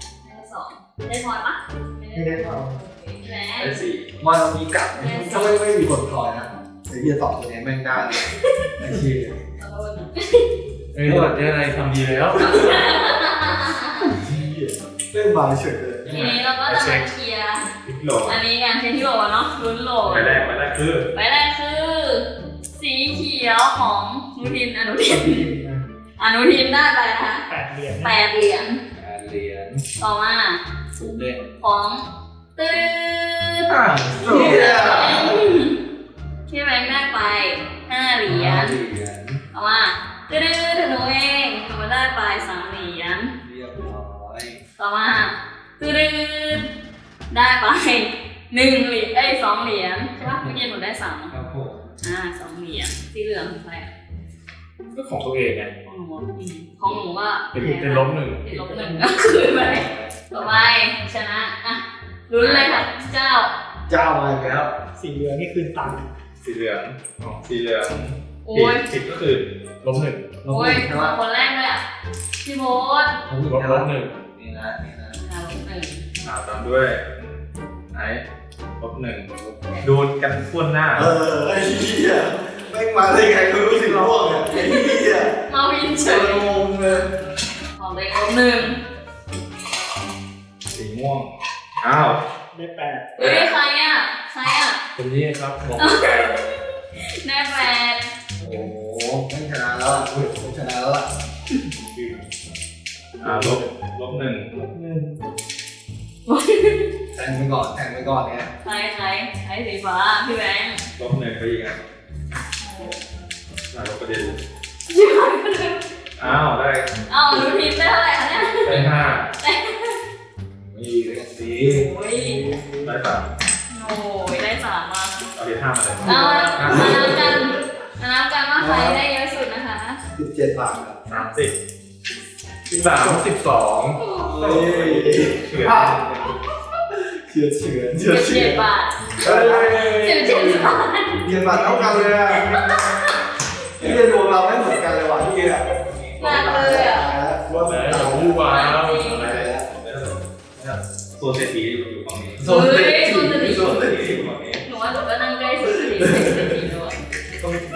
สองได้พอปะไม่ได้เอาแล้ว ได้สี่มอยมันมีกลับถ้าไม่ไม่มีคนคอยนะไอ้เฮียสองตัวนี้แม่งได้เลยไอ้เฮียขอโทษนะเอ้ยตัดยังไงทำดีแล้วเฮียเล่นมาเฉยเลยทีนี้เราก็จะมาเคลียร์พิกโลอันนี้การเช็คที่โหลเนาะลุ้นโหลไปแรกไปแรกคือไปแรกคือ สีเขียวของอนุทินอนุทินอนุทินได้ไปนะคะแปดเหรียญแปดเหรียญเหรียญต่อมาสูงเลยของ ตื้ออะเฮียที่แบงค์ได้ไปห้าเหรียญเหรียญต่อมาตื้อถึงหนูเองหนูได้ไปสามเหรียญเรียบร้อยต่อมาตื้อได้ไปหนึ่งเหรียญไอ้ยสองเหรียญใช่ปะเมื่อกี้หนูได้สามครับผมอ่าสองเหรียญสีเหลืองคือใครอะก็ของตัวเองไงของหนูอืมของหนูว่าเป็นเป็นลบหนึ่งติดลบหนึ่งก็คืนไปต่อไปชนะอะ ลุ้นเลยค่ะเจ้า เจ้ามาอีกแล้ว สีเหลืองนี่คืนตังค์สีเหลืองอ๋อสีเหลืองโอ้ผิยดผิดก็คือลบหนึ่งลงโอ้มืยอใช่ไหมคนแรกเลยอะพี่โบ๊ทลงมือลบใช่ลไหมบหนึ่งนี่นะนี่นะอ่าลบหนึ่งอ่าตามด้วยไหนลบหนึ่งดูกันทั่วหน้า เออไอ้เหี้ยแม่งมาได้ไงกูรู้สึกร่วงเนี่ยไอ้เหี้ยมาวินเฉเจอยงงเลยของตัวเองลบหนึ่งสีม่วง อ้าวได้แปดเฮ้ยใครอะใครอะคนนี้ครับหมอกแกงได้แปดโอ้โหแม่งชนะแล้วอะอุ้ยผมชนะแล้วอะอ่าลบลบหนึ่งหนึ่งแทงไปก่อนแทงไปก่อนเนี่ยใครใครใครสีฟ้าพี่แบงค์ลบหนึ่งไปอีกอะอ่าลบประเด็นยี่ห้อไปเลยอ้าวได้เอาอนุทินได้เท่าไหร่คะเนี่ยได้ห้า มีเรียนสีโอ้ยได้สามโอ้ยได้สามมาเอาเหรียญห้ามาเลยเอามานับกันมานับกันว่าใครได้เยอะสุดนะคะสิบเจ็ดบาทอะสามสิบสามสิบสองเฮ้ยเฉือนเฉือนเฉือนเฉืสิอนบเฉืเจ็อดนบาทเฮ้ยสิบเจ็ดบาทเรียนบาทเท่ากันเลยอะนี่เรียนดวงเราไม่เหมือนกันเลยว่ะพี่อะหนักเลยอะว่าไหนเหรอวู้ว้าวอะไรแล้ว โซนเศรษฐีอยู่ฝั่งนี้โซนเศรษฐีโซนเศรษฐีอยู่ฝั่งนี้หนูว่าหนูก็นั่งใกล้สุดที่เศรษฐีด้วยต